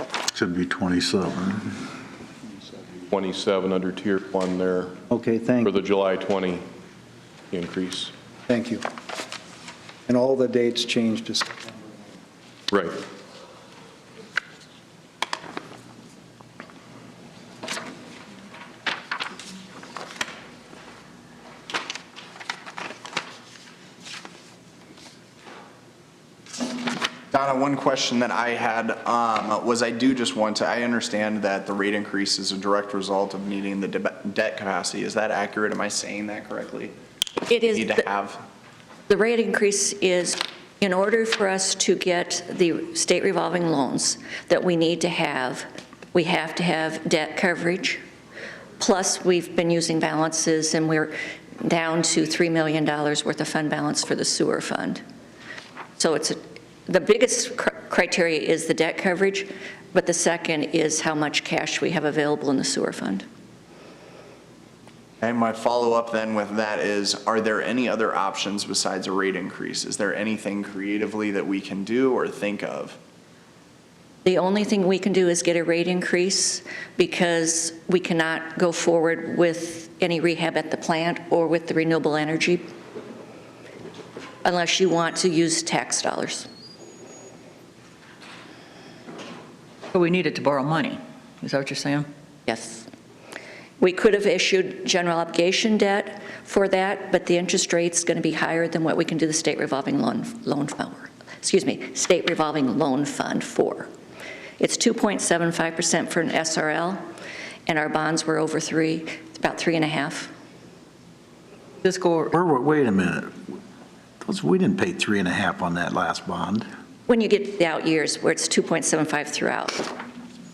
Should be 27. 27 under tier one there okay, for thank, the July 20 increase. thank you. And all the dates changed to Right. Donna, one question that I had um, was I do just want to, I understand that the rate increase is a direct result of needing the deb- debt capacity. Is that accurate? Am I saying that correctly? It is, Need to the- have, the rate increase is, in order for us to get the state revolving loans that we need to have, we have to have debt coverage. Plus, we've been using balances and we're down to $3 million worth of fund balance for the sewer fund. So it's, a- the biggest cr- criteria is the debt coverage, but the second is how much cash we have available in the sewer fund. and my follow-up then with that is, are there any other options besides a rate increase? Is there anything creatively that we can do or think of? The only thing we can do is get a rate increase because we cannot go forward with any rehab at the plant or with the renewable energy unless you want to use tax dollars. But we needed to borrow money, is that what you're saying? Yes. We could have issued general obligation debt for that, but the interest rate's going to be higher than what we can do the state revolving loan, loan fund, excuse me, state revolving loan fund for. It's 2.75% for an SRL, and our bonds were over three, about three and a half. This go, Where, were- wait a minute. Those- We didn't pay three and a half on that last bond. When you get to the out years, where it's 2.75 throughout,